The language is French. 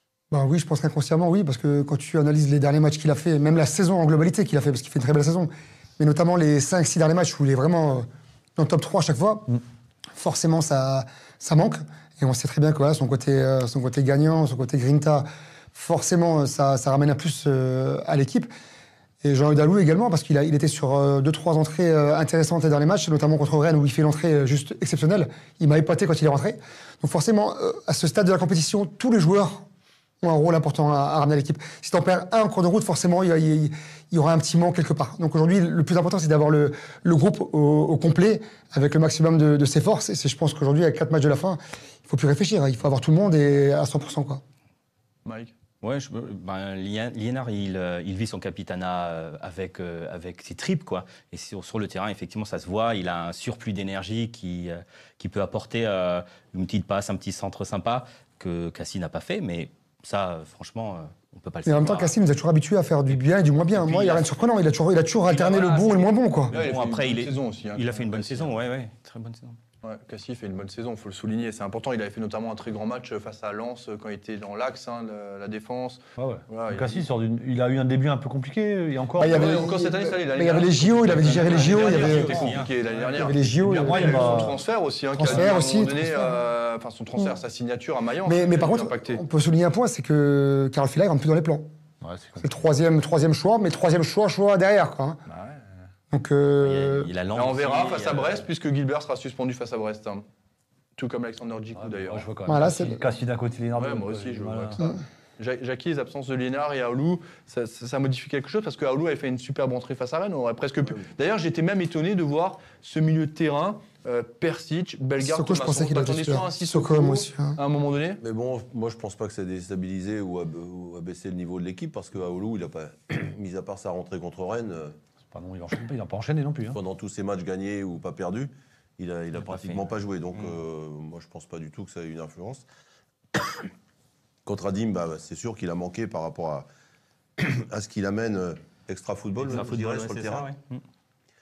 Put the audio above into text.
Ben oui, je pense qu'inconsciemment, oui, parce que quand tu analyses les derniers matchs qu'il a fait, même la saison en globalité qu'il a fait, parce qu'il fait une très belle saison, mais notamment les 5-6 derniers matchs où il est vraiment euh, dans le top 3 à chaque fois, forcément ça, ça manque. Et on sait très bien que voilà, son, côté, euh, son côté gagnant, son côté grinta, forcément euh, ça, ça ramène un plus euh, à l'équipe. Et Jean-Louis Dalou également, parce qu'il a- il était sur 2-3 entrées euh, intéressantes les derniers matchs, notamment contre Rennes où il fait l'entrée euh, juste exceptionnelle. Il m'a épaté quand il est rentré. Donc forcément, euh, à ce stade de la compétition, tous les joueurs ont un rôle important à, à ramener à l'équipe. Si t'en perds un en cours de route, forcément, il y, a- il y a- il y aura un petit manque quelque part. Donc aujourd'hui, le plus important, c'est d'avoir le, le groupe au, au complet, avec le maximum de, de ses forces. Et c'est, je pense hein. qu'aujourd'hui, à 4 matchs de la fin, il faut plus réfléchir. Il faut avoir tout le monde et à 100%. Quoi. Mike Ouais, je, ben, Lien- Liénard, il, euh, il vit son capitana euh, avec, euh, avec ses tripes, quoi. Et sur, sur le terrain, effectivement, ça se voit. Il a un surplus d'énergie qui, euh, qui peut apporter euh, une petite passe, un petit centre sympa que Cassie n'a pas fait. Mais ça, euh, franchement, euh, on peut pas le Et en savoir. même temps, Cassim nous a toujours habitué à faire du bien et du moins bien. Et puis, Moi, il n'y il a a- rien de surprenant. Il a toujours, il a toujours alterné le voilà, bon et c'est- le moins bon, quoi. Ouais, bon, après, il est- aussi. hein, Il a quand fait une même, bonne Cassie. saison, ouais, ouais, très bonne saison. Ouais, Cassie fait une bonne saison, faut le souligner, c'est important. Il avait fait notamment un très grand match face à Lens euh, quand il était dans l'axe, hein, la, la défense. Ah ouais. Voilà, Donc, il- Assis sort d'une- il a eu un début un peu compliqué. Et encore. Ah, il y avait- Ouais, encore cette année, cette année, l'année mais il y avait les dernière, JO, il avait digéré les l'année JO, il y dernière, avait, C'était compliqué l'année il y dernière. avait les JO. euh, Et puis après, il il y a eu m'a- son transfert aussi, hein, qui a dû, à Transfert un aussi, moment donné, transfert. Mm. euh, enfin son transfert, sa signature à Mayence. Mais, qui mais a par dû contre, l'impacter. on peut souligner un point, c'est que Karl Fila, il rentre plus dans les plans. Ouais, c'est C'est le troisième, troisième choix, mais troisième choix, choix derrière, quoi. hein. Donc, euh, Il a- il a Et l'envie, on verra face à euh, Brest, puisque Gilbert sera suspendu face à Brest. hein. Tout comme Alexander Djikou Ah, d'ailleurs. Ah, Moi, je vois quand même. Voilà, Cassis- c'est- Cassis d'un côté, Liénard. de Ouais, moi l'autre, euh, aussi, j'ai je du mal vois à- que ça. Ja- Jackie, les absences de Liénard et Aoulou, ça, ça- ça modifie quelque chose parce que Aoulou avait fait une superbe entrée face à Rennes. On aurait presque pu... D'ailleurs, j'étais même étonné de voir ce milieu de terrain, euh, Persic, Bellegarde, Soko, je pensais qu'il Thomasson. était Je m'attendais soit à un sûr. Sissoko, Soko, moi aussi. hein. À un moment donné, Mais bon, moi je pense pas que ça a déstabilisé ou a, ou a baissé le niveau de l'équipe parce que Aoulou, il a pas, mis à part sa rentrée contre Rennes, euh, Pardon, il enchaîne pas, il n'a pas enchaîné non plus. hein. pendant tous ses matchs gagnés ou pas perdus, il a, il a pas pratiquement fait, pas, joué. Donc euh, moi je pense pas du tout que ça ait une influence. contre Adim, bah, c'est sûr qu'il a manqué par rapport à, à ce qu'il amène euh, extra football, Extra je football, dirais, ouais, sur le c'est ça, terrain. ouais. Mm.